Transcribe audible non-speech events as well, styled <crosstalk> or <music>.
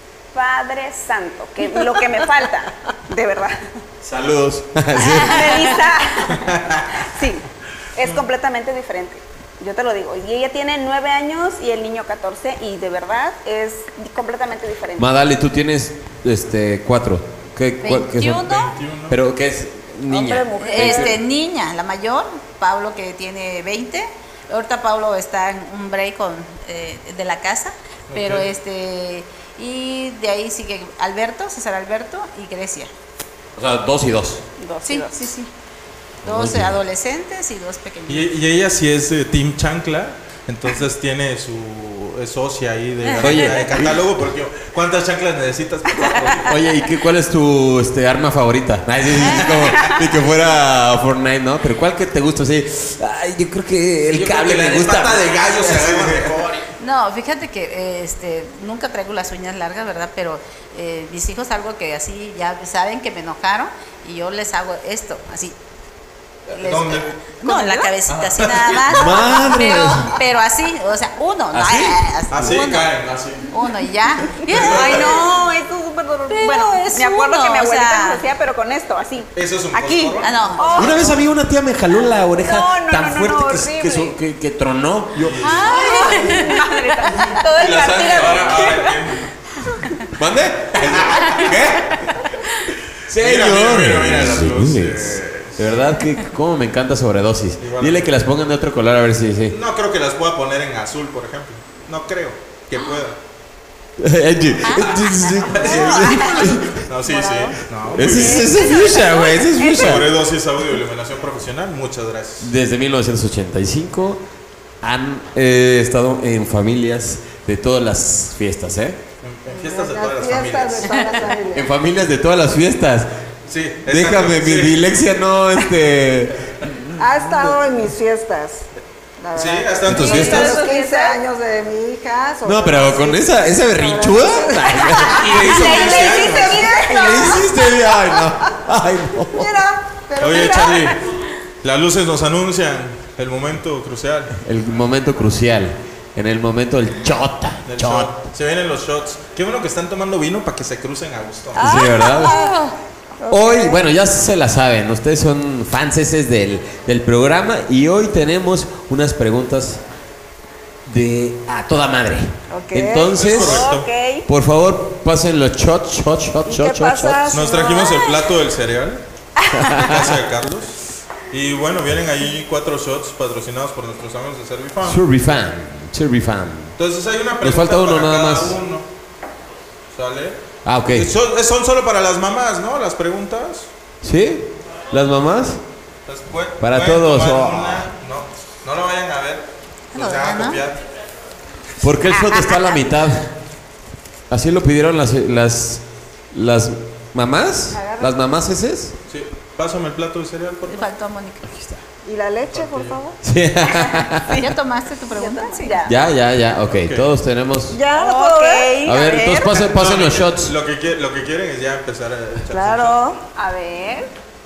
Padre Santo, que lo que me falta, de verdad. <laughs> Saludos. Melissa. Sí, es completamente diferente. Yo te lo digo. Y ella tiene nueve años y el niño 14 y de verdad es completamente diferente. Madale, tú tienes este cuatro. ¿Qué, cua- qué son? 21. Pero qué es niña. Hombre, mujer. Este, niña, la mayor, Pablo que tiene 20. Ahorita Pablo está en un break con, eh, de la casa, pero Ok. este, y de ahí sigue Alberto, César Alberto y Grecia. O sea, dos y dos. Dos y Sí, dos. sí, sí. Dos adolescentes y dos pequeños. Y, y ella sí es eh, Team Chancla, entonces tiene su... es socia ahí de, la- Oye. de catálogo porque ¿cuántas chanclas <laughs> necesitas? Oye, ¿y qué, cuál es tu este, arma favorita? <laughs> Ay, sí, sí, sí, como, y que fuera Fortnite, ¿no? Pero ¿cuál que te gusta? Sí. Ay, yo creo que el Yo creo cable que la me de gusta. pata de gallo se agarra mejor. No, fíjate que eh, este, nunca traigo las uñas largas, ¿verdad? Pero eh, mis hijos algo que así ya saben que me enojaron y yo les hago esto, así. Les- ¿Dónde? No, en la cabecita, Ah. <laughs> así nada más. Madre. Pero, pero así, o sea, uno. no, ¿Así? eh, Así uno, caen, así. uno y ya. Ay, no, esto es súper doloroso. Pero Bueno, es me acuerdo uno, que mi o abuelita sea- nos hacía, pero con esto, así. Eso es un Aquí. coscorrón. Ah, no. Una vez había una tía me jaló la oreja No, no, tan no, no, fuerte no, que, s- que, su- horrible. que- que tronó. Yo, "Ah". <laughs> Madre santa. Todo el La sangre ahora, partido. ahora entiendo. ¿Mande? ¿Qué? Mira, mira, Señor. mira, mira las luces. De verdad que cómo me encanta sobredosis. Igual. Dile que las pongan de otro color a ver si sí. No creo que las pueda poner en azul, por ejemplo. No creo que <laughs> pueda. Angie. Ah, No, sí, sí. No. Ese es ese es fuchsia, güey. Ese es fuchsia. Sobredosis audio iluminación profesional, muchas gracias. Desde 1985 han eh, estado en familias de todas las fiestas, ¿eh? En, en fiestas de Las todas las fiestas familias. de todas las familias. En familias de todas las fiestas. Sí, exacto, Déjame, mi sí. dilexia no, este... Ha estado en mis fiestas. la Sí, verdad. hasta en tus Sí, fiestas. Los 15 años de mi hija. sobre No, pero todo, con sí. esa, esa <laughs> berrinchuda. Y le hizo Le- le oficial. hiciste bien. Le hiciste bien. Ay, no. Ay, no. Mira, pero Oye, mira. Charlie, las luces nos anuncian el momento crucial. El momento crucial. En el momento del chota. Del Chota. shot. Se vienen los shots. Qué bueno que están tomando vino para que se crucen a gusto. Sí, ¿verdad? Ah. Hoy, bueno, ya se la saben. Ustedes son fanses del, del programa. Y hoy tenemos unas preguntas de a toda madre. Ok. Entonces, Es correcto. Ok. por favor, pasen los shot, shot, shot, shot, ¿Qué shot, pasa? shot. Nos trajimos el plato del cereal en casa de Carlos. Y bueno, vienen ahí cuatro shots patrocinados por nuestros amigos de Servifarm. Survifan, Survifan. Entonces hay una pregunta. Nos falta uno para nada cada más. uno. ¿Sale? Ah, ok. Son, son solo para las mamás, ¿no? Las preguntas. ¿Sí? ¿Las mamás? Entonces, pue- Para pueden todos, tomar oh. una- no, no lo vayan a ver. No, Los van a ¿no? copiar. Porque el shot está a la mitad. Así lo pidieron las, las ¿Las mamás? ¿Las mamás heces? Sí, pásame el plato de cereal, por Le favor. faltó a Mónica. ¿Y la leche, por favor? Sí. ¿Ya tomaste tu pregunta? Sí. Ya. ya, ya, ya. ok, todos tenemos. ¿Ya lo puedo Ok, ver? A ver, entonces pasen, pasen No, los lo que- shots. Lo que, quie- lo que quieren es ya empezar a echar. Claro. A ver.